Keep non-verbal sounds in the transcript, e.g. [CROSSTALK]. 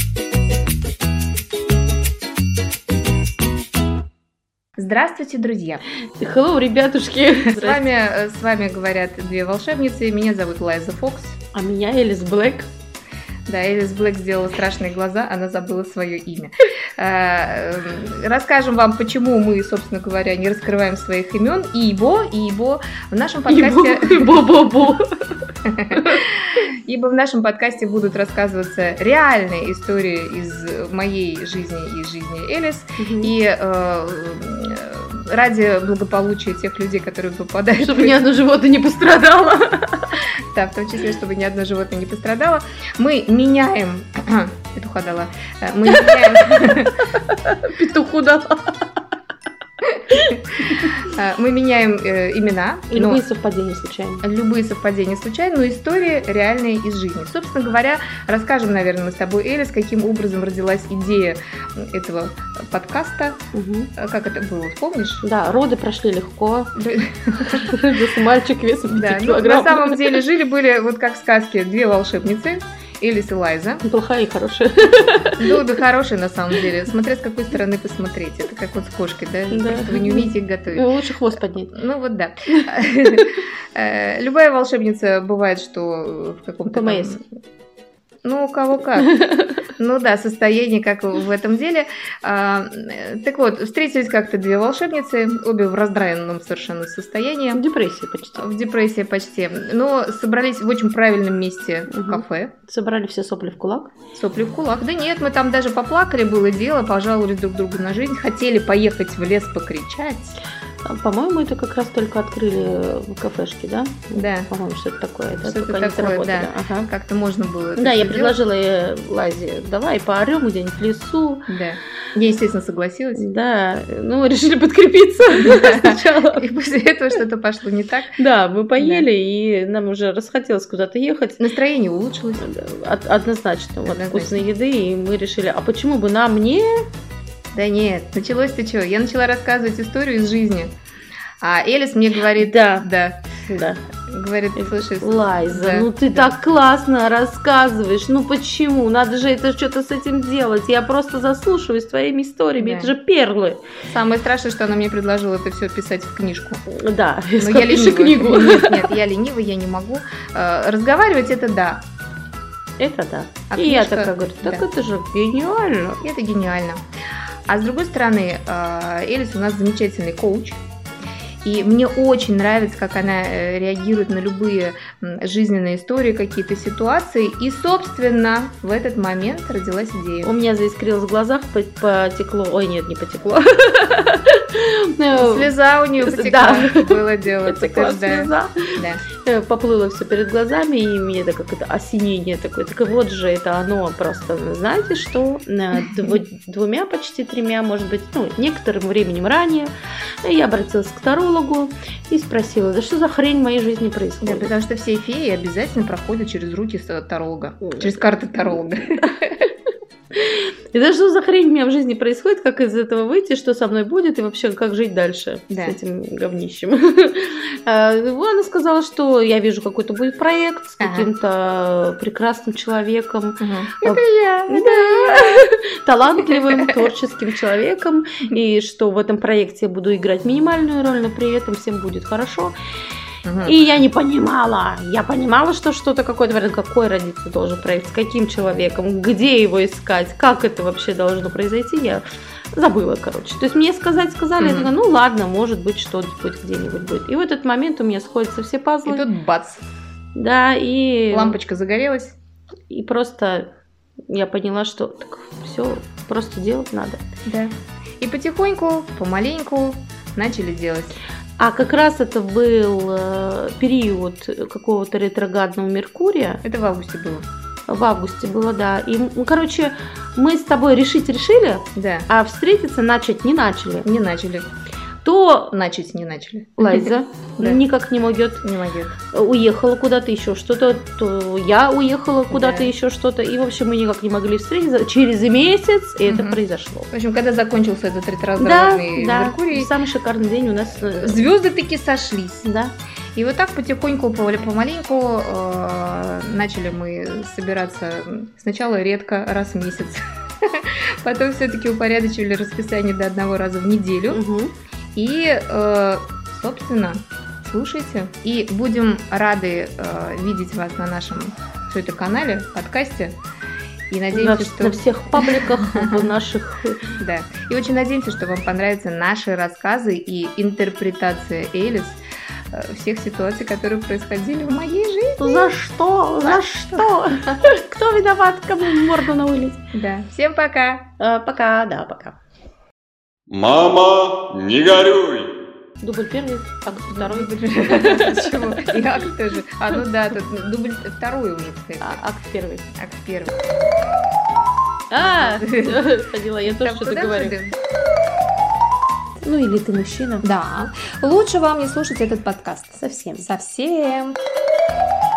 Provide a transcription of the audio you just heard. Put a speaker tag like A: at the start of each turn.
A: Здравствуйте, друзья!
B: Hello, ребятушки!
A: С вами, э, с вами говорят две волшебницы. Меня зовут Лайза Фокс.
B: А меня Элис Блэк.
A: Да, Элис Блэк сделала страшные глаза, она забыла свое имя. Э, э, Расскажем вам, почему мы, собственно говоря, не раскрываем своих имен. Ибо, ибо в нашем подкасте... [LAUGHS]
B: Бо-бо-бо.
A: Ибо в нашем подкасте будут рассказываться реальные истории из моей жизни и жизни Элис. И э, э, ради благополучия тех людей, которые попадают в
B: Чтобы ни одно животное не пострадало.
A: Да, в том числе, чтобы ни одно животное не пострадало. Мы меняем... [CLEARS THROAT] Петуха дала. Э, Мы меняем, [LAUGHS]
B: Петуху дала.
A: э, мы меняем э, имена.
B: И
A: но
B: любые совпадения случайно.
A: Любые совпадения случайны, но истории реальные из жизни. Собственно говоря, расскажем, наверное, мы с тобой, Элис, каким образом родилась идея этого подкаста.
B: Мгм.
A: Э, Как это было,
B: [LAUGHS]
A: помнишь?
B: Да, роды
A: [LAUGHS]
B: прошли легко. Родился мальчик весом
A: Да,
B: 5
A: ну, на
B: килограмм.
A: самом деле жили-были, вот как в сказке, две волшебницы, Элис и Лайза.
B: Плохая и
A: [LAUGHS]
B: хорошая.
A: Ну, да хороший на самом деле. Смотря с какой стороны посмотреть. Это как вот с кошкой, да?
B: Да.
A: Просто Вы не умеете их готовить.
B: Ну, Лучше хвост поднять.
A: Ну вот да. [LAUGHS] Э, Любая волшебница бывает, что в каком-то... там-
B: ПМС.
A: Ну, у кого
B: [LAUGHS]
A: как. Ну да, состояние как в этом деле. А, э, Так вот, встретились как-то две волшебницы, обе в раздраенном совершенно состоянии.
B: Депрессия почти.
A: В депрессии почти. Но собрались в очень правильном месте в
B: Мгм.
A: кафе.
B: Собрали все сопли в кулак.
A: Сопли в кулак. Да нет, мы там даже поплакали, было дело, пожаловались друг другу на жизнь, хотели поехать в лес покричать.
B: А, По-моему, это как раз только открыли э, кафешки, да?
A: Да.
B: По-моему, что-то такое. Да,
A: Что-то
B: только они
A: такое,
B: сработали.
A: да.
B: Ага.
A: Как-то можно было. это
B: Да, я
A: всё
B: предложила э, Лазе, давай поорем где-нибудь в лесу.
A: делать. Да. Я, естественно, согласилась.
B: Да, ну [LAUGHS]
A: [LAUGHS]
B: решили подкрепиться [LAUGHS] сначала.
A: И после этого что-то пошло не так.
B: Да, мы поели, и нам уже расхотелось куда-то ехать.
A: Настроение улучшилось.
B: От- однозначно, вот
A: Однозначно.
B: вкусной еды, и мы решили, а почему бы нам не?
A: Да нет, началось ты что? Я начала рассказывать историю из жизни. А Элис мне говорит,
B: Да.
A: да,
B: Да.
A: говорит, слушай,
B: Лайза,
A: Да,
B: ну ты
A: да.
B: так классно рассказываешь, ну почему? Надо же это что-то с этим делать. Я просто заслушиваюсь твоими историями,
A: Да.
B: это же перлы.
A: самое страшное, что она мне предложила это все писать в книжку.
B: Да,
A: Но я
B: пиши
A: ленивая.
B: книгу.
A: Нет, нет, я ленива, я не могу. Э, Разговаривать это да,
B: Это да.
A: А
B: и я
A: книжка-
B: такая говорю, так
A: да.
B: это же гениально.
A: И Это гениально. А с другой стороны, э, Элис у нас замечательный коуч. И мне очень нравится, как она э, реагирует на любые м, жизненные истории, какие-то ситуации. И, собственно, в этот момент родилась идея.
B: У меня заискрилось в глазах, по- потекло. Ой, нет, не потекло.
A: Ну,
B: Э,
A: Слеза у нее
B: Да.
A: потекла.
B: [LAUGHS]
A: Было дело.
B: Потекла
A: подтверждаю.
B: слеза.
A: Да.
B: Э, Поплыло все перед глазами, и мне это как это осенение такое. Так вот же это оно просто, знаете что, э,
A: [LAUGHS]
B: дво- двумя, почти тремя, может быть, ну, некоторым временем ранее, э, я обратилась к тарологу и спросила, да что за хрень в моей жизни
A: Да,
B: происходит?
A: потому что все феи обязательно проходят через руки с- э, таролога, через карты таролога.
B: И да что за хрень у меня в жизни происходит, как из этого выйти, что со мной будет и вообще как жить дальше
A: Да.
B: с этим говнищем. [LAUGHS] А, ну, Она сказала, что я вижу какой-то будет проект с
A: Ага.
B: каким-то прекрасным человеком,
A: [LAUGHS] Это я.
B: да, [LAUGHS] талантливым, творческим человеком, и что в этом проекте я буду играть минимальную роль, но при этом всем будет хорошо.
A: Мгм.
B: И я не понимала. Я понимала, что что-то какое-то вариант, какой родиться должен проект, с каким человеком, где его искать, как это вообще должно произойти, я забыла, короче. То есть мне сказать сказали, я
A: Мгм.
B: такая, ну ладно, может быть, что-нибудь где-нибудь будет. И в этот момент у меня сходятся все
A: И
B: пазлы.
A: тут бац,
B: Да, и...
A: лампочка загорелась.
B: И просто я поняла, что все просто делать надо.
A: Да. И потихоньку, помаленьку начали делать.
B: А как раз это был э, период какого-то ретроградного Меркурия.
A: Это в августе было.
B: В августе было, да. И, м, короче, мы с тобой решить решили,
A: Да.
B: а встретиться начать не начали.
A: Не начали.
B: Кто
A: Начать не начали.
B: Лайза
A: [LAUGHS] Да.
B: никак не могет, э,
A: Не могет.
B: уехала куда-то еще что-то, то я уехала куда-то
A: Да.
B: еще что-то, и в общем мы никак не могли встретиться. Через месяц и это
A: Мгм.
B: произошло.
A: В общем, когда закончился этот
B: Да,
A: ретроградный
B: да,
A: Меркурий,
B: самый шикарный день у нас. э,
A: звезды таки сошлись.
B: Да.
A: И вот так потихоньку, повал- помаленьку э, начали мы собираться м, сначала редко, раз в месяц. [LAUGHS] Потом все-таки упорядочили расписание до одного раза в неделю.
B: Мгм.
A: И, э, собственно, слушайте. И будем рады э, видеть вас на нашем все это канале, подкасте. И
B: На,
A: надеемся,
B: вс-
A: что...
B: на всех пабликах, в наших э,
A: [LAUGHS] Да. И очень надеемся, что вам понравятся наши рассказы и интерпретация Элис э, всех ситуаций, которые происходили в моей жизни.
B: За что? За что? [LAUGHS] Кто виноват? Кому морду наулить?
A: Да. Всем пока!
B: Пока, да, пока.
C: Мама, не горюй!
B: Дубль первый, акт второй.
A: Дубль. [LAUGHS] Чего? И акт тоже. А, ну да, тут дубль второй уже, кстати.
B: А, акт первый.
A: [LAUGHS] Акт первый.
B: А, [LAUGHS] ходила, я тоже
A: Так,
B: что-то
A: куда же
B: говорю.
A: ты?
B: Ну или ты мужчина.
A: [LAUGHS] Да. Лучше вам не слушать этот подкаст.
B: Совсем.
A: Совсем.